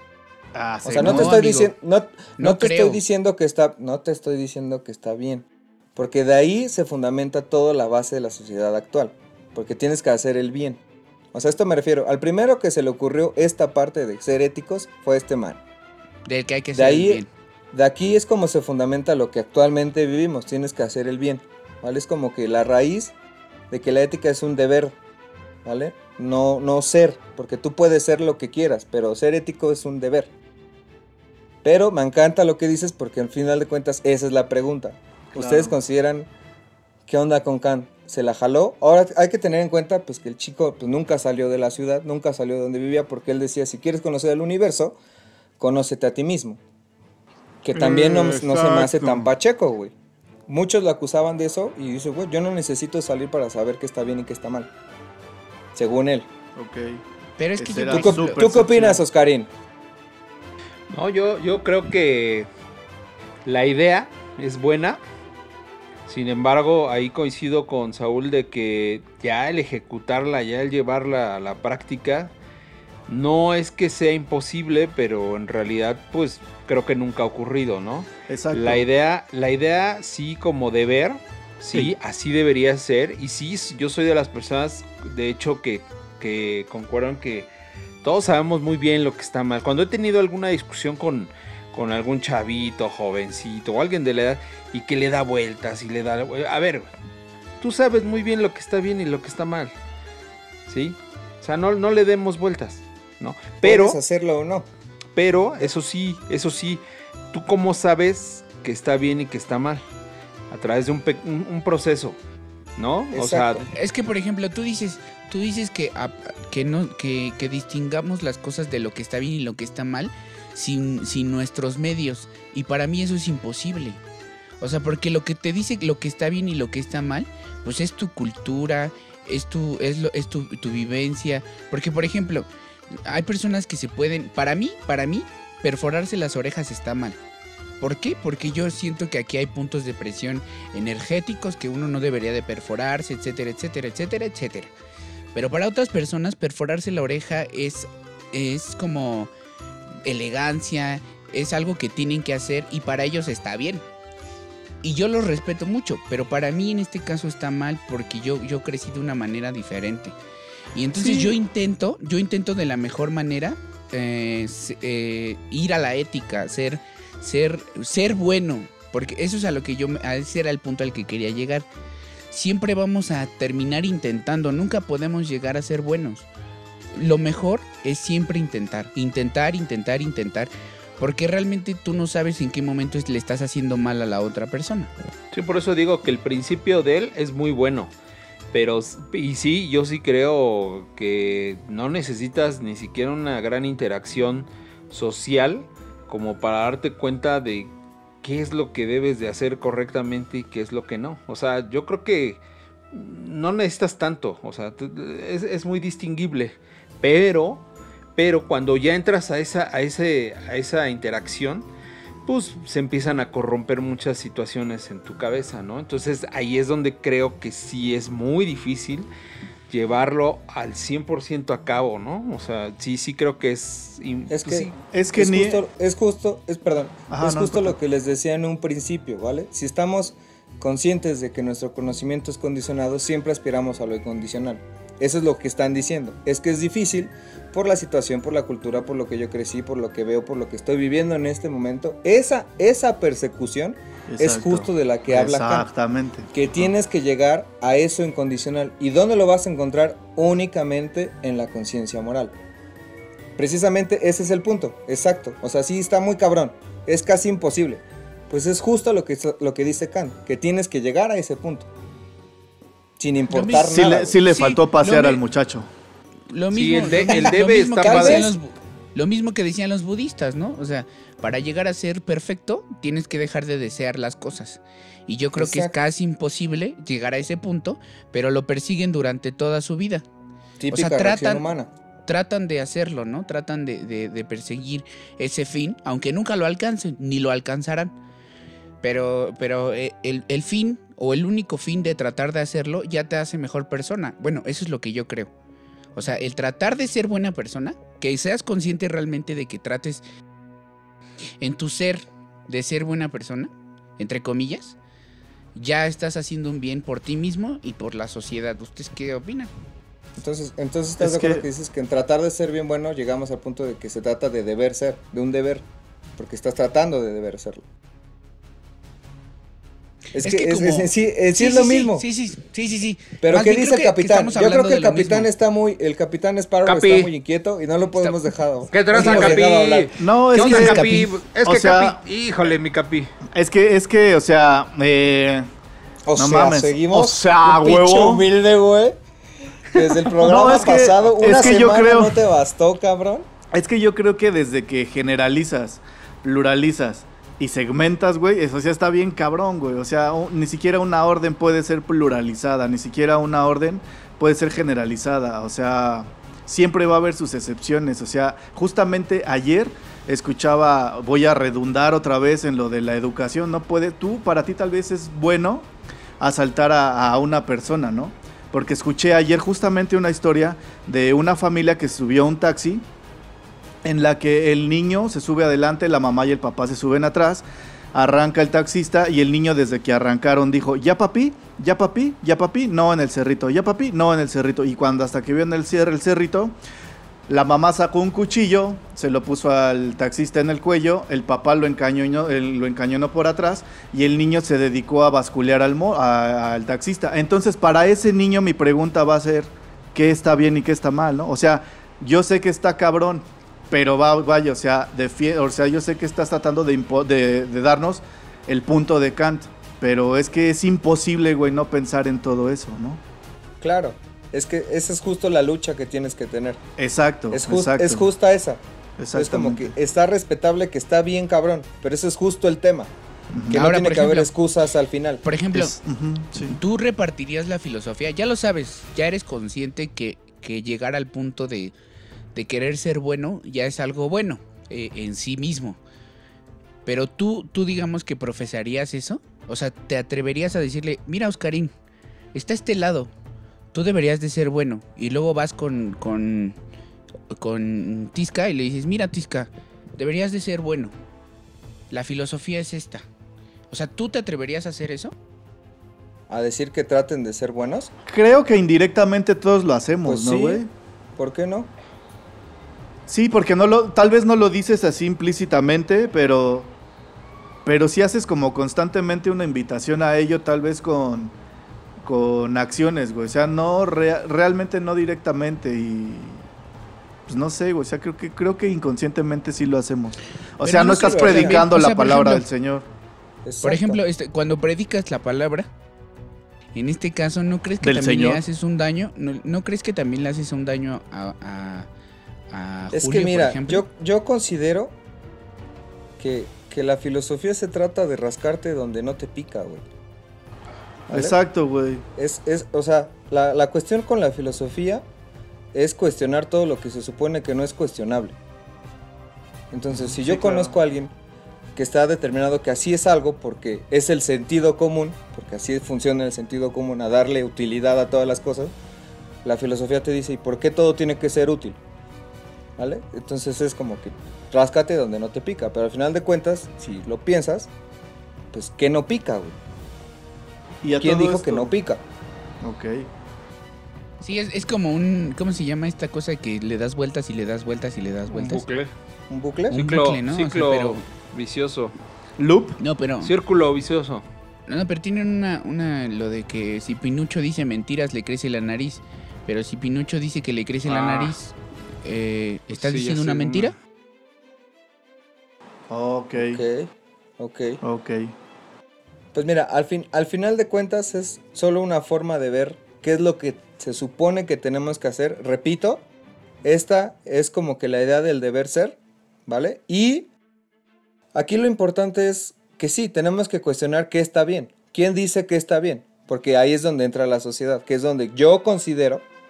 Ah, O sea, no, no, te estoy diciendo, no, no te creo. estoy diciendo que está, no te estoy diciendo que está bien, porque de ahí se fundamenta toda la base de la sociedad actual, porque tienes que hacer el bien. O sea, esto me refiero. Al primero que se le ocurrió esta parte de ser éticos fue este man. Del que hay que De el ahí, bien. de aquí es como se fundamenta lo que actualmente vivimos. Tienes que hacer el bien, ¿vale? Es como que la raíz de que la ética es un deber, ¿vale? No, no ser, porque tú puedes ser lo que quieras, pero ser ético es un deber. Pero me encanta lo que dices porque al final de cuentas esa es la pregunta. ¿Ustedes consideran qué onda con Khan? ¿Se la jaló? Ahora hay que tener en cuenta pues, que el chico pues, nunca salió de la ciudad, nunca salió de donde vivía porque él decía, si quieres conocer el universo, conócete a ti mismo. Que también no, no se me hace tan pacheco, güey. Muchos lo acusaban de eso y dice, güey, yo no necesito salir para saber qué está bien y qué está mal. Según él. Ok. Pero es que Ese yo, era ¿Tú, por qué- su ejemplo, tú qué opinas, Oscarín? No, yo, yo creo que la idea es buena. Sin embargo, ahí coincido con Saúl de que ya el ejecutarla, ya el llevarla a la práctica, no es que sea imposible, pero en realidad, pues creo que nunca ha ocurrido, ¿no? Exacto. La idea, la idea sí como deber, sí, Sí. así debería ser. Y sí, yo soy de las personas, de hecho, que, que concuerdan que todos sabemos muy bien lo que está mal. Cuando he tenido alguna discusión con, con algún chavito, jovencito o alguien de la edad y que le da vueltas y le da... A ver, tú sabes muy bien lo que está bien y lo que está mal. ¿Sí? O sea, no, no le demos vueltas, ¿no? Pero... ¿Puedes hacerlo o no? Pero eso sí, eso sí, ¿tú cómo sabes que está bien y que está mal? A través de un, un- un proceso, ¿no? O sea, es que por ejemplo, tú dices, tú dices que, que no, que, que distingamos las cosas de lo que está bien y lo que está mal sin, sin nuestros medios. Y para mí eso es imposible. O sea, porque lo que te dice lo que está bien y lo que está mal, pues es tu cultura, es tu, es lo, es tu, tu vivencia. Porque, por ejemplo, hay personas que se pueden, para mí, para mí, perforarse las orejas está mal. ¿Por qué? Porque yo siento que aquí hay puntos de presión energéticos que uno no debería de perforarse, etcétera, etcétera, etcétera, etcétera. Pero para otras personas perforarse la oreja es, es como elegancia, es algo que tienen que hacer y para ellos está bien. Y yo los respeto mucho, pero para mí en este caso está mal porque yo, yo crecí de una manera diferente. Y entonces Sí. yo intento, yo intento de la mejor manera eh, eh, ir a la ética, ser, ser, ser bueno, porque eso es a lo que yo, ese era el punto al que quería llegar. Siempre vamos a terminar intentando, nunca podemos llegar a ser buenos. Lo mejor es siempre intentar, intentar, intentar, intentar, porque realmente tú no sabes en qué momento le estás haciendo mal a la otra persona. sí, por eso digo que el principio de él es muy bueno. Pero, y sí, yo sí creo que no necesitas ni siquiera una gran interacción social como para darte cuenta de qué es lo que debes de hacer correctamente y qué es lo que no. O sea, yo creo que no necesitas tanto, o sea, es muy distinguible, pero, pero cuando ya entras a esa, a ese, a esa interacción, pues se empiezan a corromper muchas situaciones en tu cabeza, ¿no? Entonces ahí es donde creo que sí es muy difícil llevarlo al 100% a cabo, ¿no? O sea, sí, sí creo que es... Es que- sí. Es que es, ni. justo, es justo, es perdón, Ajá, es no, justo no lo que les decía en un principio, ¿vale? Si estamos conscientes de que nuestro conocimiento es condicionado, siempre aspiramos a lo incondicional. Eso es lo que están diciendo. Es que es difícil por la situación, por la cultura, por lo que yo crecí, por lo que veo, por lo que estoy viviendo en este momento. Esa, esa persecución es justo de la que habla Kant Exactamente. que tienes que llegar a eso incondicional. ¿Y dónde lo vas a encontrar? Únicamente en la conciencia moral. Precisamente ese es el punto, exacto. O sea, sí está muy cabrón, es casi imposible. Pues es justo lo que, lo que dice Kant, que tienes que llegar a ese punto. Sin importar Sí nada. le, sí le Sí, faltó pasear al muchacho. Lo Sí, mismo, el de- debe lo mismo está que decían los bu- lo mismo que decían los budistas, ¿no? O sea, para llegar a ser perfecto, tienes que dejar de desear las cosas. Y yo creo que es casi imposible llegar a ese punto, pero lo persiguen durante toda su vida. Típica o sea, tratan- humana. tratan de hacerlo, ¿no? Tratan de, de- de perseguir ese fin, aunque nunca lo alcancen, ni lo alcanzarán. Pero, pero eh, el, el fin o el único fin de tratar de hacerlo ya te hace mejor persona. Bueno, eso es lo que yo creo. O sea, el tratar de ser buena persona, que seas consciente realmente de que trates en tu ser de ser buena persona, entre comillas, ya estás haciendo un bien por ti mismo y por la sociedad. ¿Ustedes qué opinan? Entonces, entonces estás Es de acuerdo que- que... dices que en tratar de ser bien bueno llegamos al punto de que se trata de deber ser, de un deber, porque estás tratando de deber serlo. Es, que, es, como- es- en sí, sí Sí, es lo sí, mismo. Sí, sí, sí, sí, sí. Pero Más ¿qué dice el que- que capitán? Yo creo que el capitán está muy, el capitán Sparrow Capi. está muy inquieto y no lo podemos dejar. ¿Qué hemos Capi? No, ¿Qué es que, Capi? Es o que sea- Capi, híjole, mi Capi. es que, es que, o sea, eh, O No sea, mames. seguimos. O sea, huevo. humilde, güey. Desde el programa No, es que- pasado, es una que yo semana creo- no te bastó, cabrón. es que yo creo que desde que generalizas, pluralizas y segmentas, güey, eso ya está bien cabrón, güey. O sea, ni siquiera una orden puede ser pluralizada, ni siquiera una orden puede ser generalizada. O sea, siempre va a haber sus excepciones. O sea, justamente ayer escuchaba, voy a redundar otra vez en lo de la educación, no puede, tú, para ti tal vez es bueno asaltar a, a una persona, ¿no? Porque escuché ayer justamente una historia de una familia que subió a un taxi en la que el niño se sube adelante, la mamá y el papá se suben atrás, arranca el taxista y el niño desde que arrancaron dijo, ya papi, ya papi, ya papi, no en el cerrito, ya papi, no en el cerrito. Y cuando hasta que vio en el cierre el cerrito, la mamá sacó un cuchillo, se lo puso al taxista en el cuello, el papá lo encañonó, lo por atrás y el niño se dedicó a basculear al, al taxista. Entonces, para ese niño mi pregunta va a ser, ¿qué está bien y qué está mal? ¿no? O sea, yo sé que está cabrón, pero va, vaya, o sea, o sea, yo sé que estás tratando de, impo- de, de darnos el punto de Kant, pero es que es imposible, güey, no pensar en todo eso, ¿no? Claro. Es que esa es justo la lucha que tienes que tener. Exacto, Es, jus- exacto. es justa esa. Es como que está respetable, que está bien cabrón. Pero eso es justo el tema. Que Ahora, no tiene que haber excusas al final. Por ejemplo, Es- ujú, sí. tú repartirías la filosofía, ya lo sabes, ya eres consciente que, que llegar al punto de, de querer ser bueno ya es algo bueno eh, en sí mismo. Pero tú, tú digamos que profesarías eso, o sea, te atreverías a decirle, mira Oscarín, está este lado, tú deberías de ser bueno. Y luego vas con, con, con Tisca y le dices, mira Tisca, deberías de ser bueno. La filosofía es esta. O sea, ¿tú te atreverías a hacer eso? A decir que traten de ser buenos. Creo que indirectamente todos lo hacemos, Pues ¿no, sí. güey? ¿Por qué no? Sí, porque no lo, tal vez no lo dices así implícitamente, pero, pero si haces como constantemente una invitación a ello, tal vez con, con acciones, güey. O sea, no rea- realmente no directamente y pues no sé, güey. O sea, creo que creo que inconscientemente sí lo hacemos. O Pero sea, no, no estás predicando también, o sea, la palabra ejemplo, del Señor. Por ejemplo, este, cuando predicas la palabra, en este caso, ¿no crees que también Señor. le haces un daño? ¿No, no crees que también le haces un daño a, a, a Es Julio, que por mira, ejemplo? yo, yo considero que, que la filosofía se trata de rascarte donde no te pica, güey. ¿Vale? Exacto, güey. Es, es, o sea, la, la cuestión con la filosofía es cuestionar todo lo que se supone que no es cuestionable. Entonces, si Sí, yo claro. conozco a alguien que está determinado que así es algo porque es el sentido común, porque así funciona el sentido común, a darle utilidad a todas las cosas, la filosofía te dice, ¿y por qué todo tiene que ser útil? ¿Vale? Entonces es como que ráscate donde no te pica, pero al final de cuentas, si lo piensas, pues ¿qué no pica, güey? Y a ¿Quién dijo que no pica? Ok. Sí, es, es como un... ¿Cómo se llama esta cosa que le das vueltas y le das vueltas y le das Un vueltas? bucle. ¿Un bucle? Un Ciclo, bucle, ¿no? O sea, ciclo pero- vicioso. Loop. No, pero... Círculo vicioso. No, no, pero tienen una, una... Lo de que si Pinucho dice mentiras, le crece la nariz. Pero si Pinucho dice que le crece la Ah. nariz, eh, ¿estás Sí, diciendo una mentira? Ok. Ok, ok. Ok. Pues mira, al, fin, al final de cuentas es solo una forma de ver qué es lo que se supone que tenemos que hacer. Repito, esta es como que la idea del deber ser, ¿vale? Y aquí lo importante es que sí, tenemos que cuestionar qué está bien. ¿Quién dice que está bien? Porque ahí es donde entra la sociedad, que es donde yo considero